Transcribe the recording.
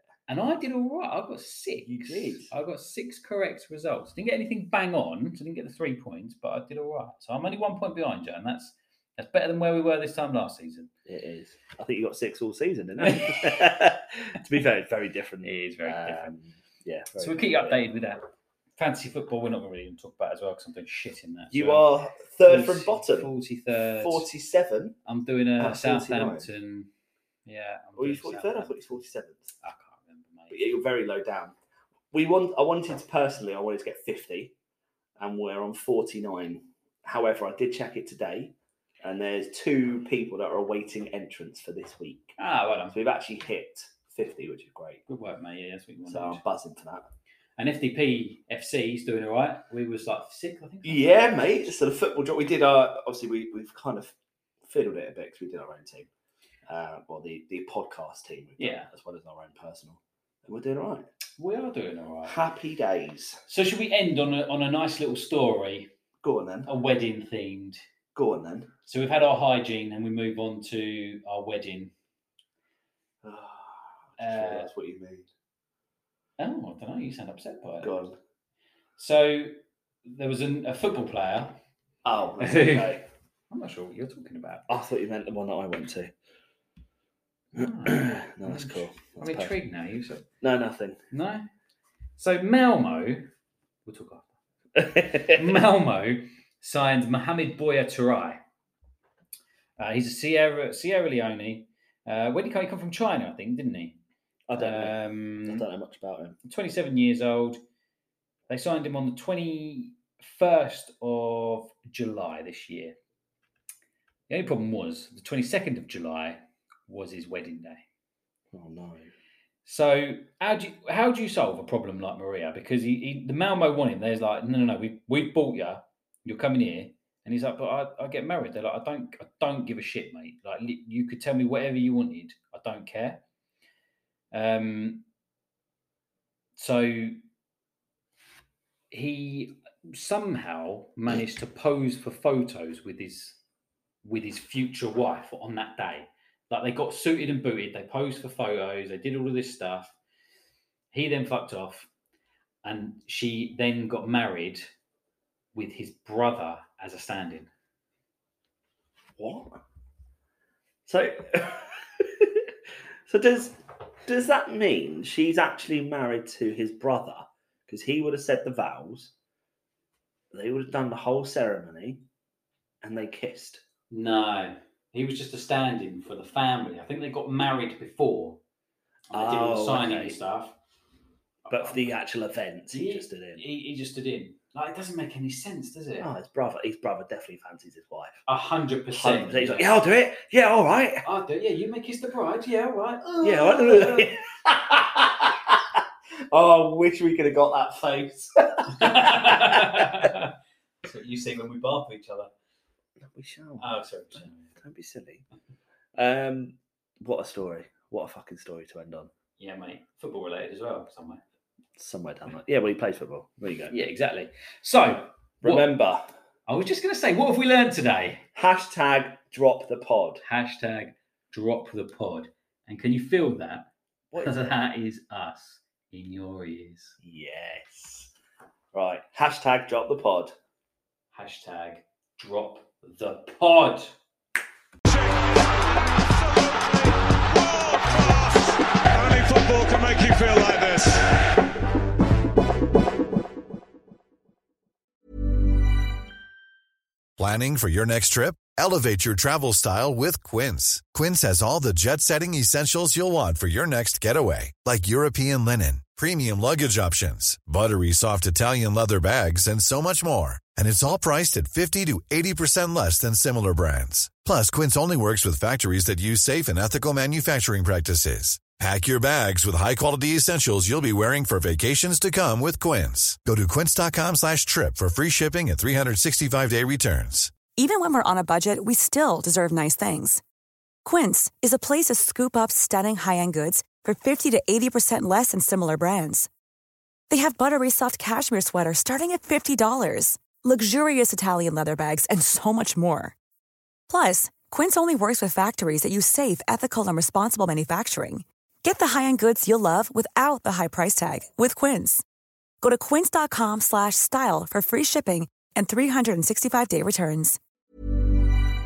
And I did all right. I got six. You did. I got six correct results. Didn't get anything bang on. So I didn't get the three points, but I did all right. So I'm only one point behind you, and that's that's better than where we were this time last season. It is. I think you got six all season, didn't you? to be fair, it's very different. Um, It is very different. Yeah. So very we'll keep you different, yeah. updated with that. Fantasy football, we're not really going to talk about as well because I'm doing shit in that. You so- are third from 40 bottom. Ah, 43rd. 47. I'm doing out a of 49. Southampton. Yeah. I'm Were you 43rd? doing Oh, I Southampton. thought you were 47th. I can't remember, mate. But yeah, you're very low down. We want. I wanted to personally. I wanted to get 50, and we're on 49. However, I did check it today, and there's two people that are awaiting entrance for this week. Ah, well So done. we've actually hit 50, which is great. Good work, mate. Yeah, that's what you want. So I'm buzzing for that. and FDP FC is doing all right. We was like sixth, I think. Yeah, mate. So the football drop we did our obviously we we've kind of fiddled it a bit because we did our own team, uh, well the the podcast team, we've done, Yeah. as well as our own personal. And we're doing all right. We are doing all right. Happy days. So should we end on a, on a nice little story, Go on then. a wedding themed? Go on then. So we've had our hygiene and we move on to our wedding. Uh, that's what you mean. Oh, I don't know. You sound upset by it. Go on. So there was an, a football player. Oh, that's okay. I'm not sure what you're talking about. I thought you meant the one that I went to. Ah. Hmm. no, Oh, that's cool. I'm That's perfect. intrigued now. You said No, nothing. no. So Malmo, we'll talk after. Malmo signed Mohamed Boya Turai. Uh, he's a Sierra Sierra Leone. Uh, where did he come? He come from China, I think, didn't he? I don't know. I Um, don't know much about him. 27 years old. They signed him on the 21st of July this year. The only problem was the 22nd of July was his wedding day. Oh no. So how do you, how do you solve a problem like Maria? Because he, he, the Malmo want him. There's like, no, no, no. We we bought you. You're coming here, And he's like, but I, I get married. They're like, I don't, I don't give a shit, mate. Like li- you could tell me whatever you wanted. I don't care. Um, so he somehow managed to pose for photos with his with his future wife on that day. Like they got suited and booted, they posed for photos, they did all of this stuff. He then fucked off, and she then got married with his brother as a stand-in. What? So, so does does that mean she's actually married to his brother? Because he would have said the vows, they would have done the whole ceremony, and they kissed. No, he was just a stand-in for the family. I think they got married before. And they did all the Oh, signing okay. and stuff. But for the actual event, he just did it. He, he just did in. Like it doesn't make any sense, does it? Oh, his brother, his brother definitely fancies his wife. A hundred percent. 100%. He's like, yeah, I'll do it. Yeah, all right. I'll do it. Yeah, you may kiss the bride. Yeah, right. Yeah, all right. oh, I wish we could have got that face. That's what you see when we bark at each other. we shall. Oh, sorry. sorry. Don't be silly. Um, what a story. What a fucking story to end on. Yeah, mate. Football related as well, somewhere. Somewhere down there. Yeah, well, he plays football. There you go. Yeah, exactly. So, what- Remember, I was just going to say, what have we learned today? hashtag drop the pod. Hashtag drop the pod. And can you feel that? What is it? that is us in your ears. Yes. Right. Hashtag drop the pod. Hashtag drop the pod. Only football can make you feel like this. Planning for your next trip? Elevate your travel style with Quince. Quince has all the jet setting essentials you'll want for your next getaway, like European linen, premium luggage options, buttery soft Italian leather bags, and so much more. And it's all priced at 50 to 80% less than similar brands. Plus, Quince only works with factories that use safe and ethical manufacturing practices. Pack your bags with high-quality essentials you'll be wearing for vacations to come with Quince. Go to quince.com slash trip for free shipping and 365-day returns. Even when we're on a budget, we still deserve nice things. Quince is a place to scoop up stunning high-end goods for 50 to 80% less than similar brands. They have buttery soft cashmere sweaters starting at $50, luxurious Italian leather bags, and so much more. Plus, Quince only works with factories that use safe, ethical, and responsible manufacturing. Get the high-end goods you'll love without the high price tag with Quince. Go to quince.com/style slash style for free shipping and 365-day returns.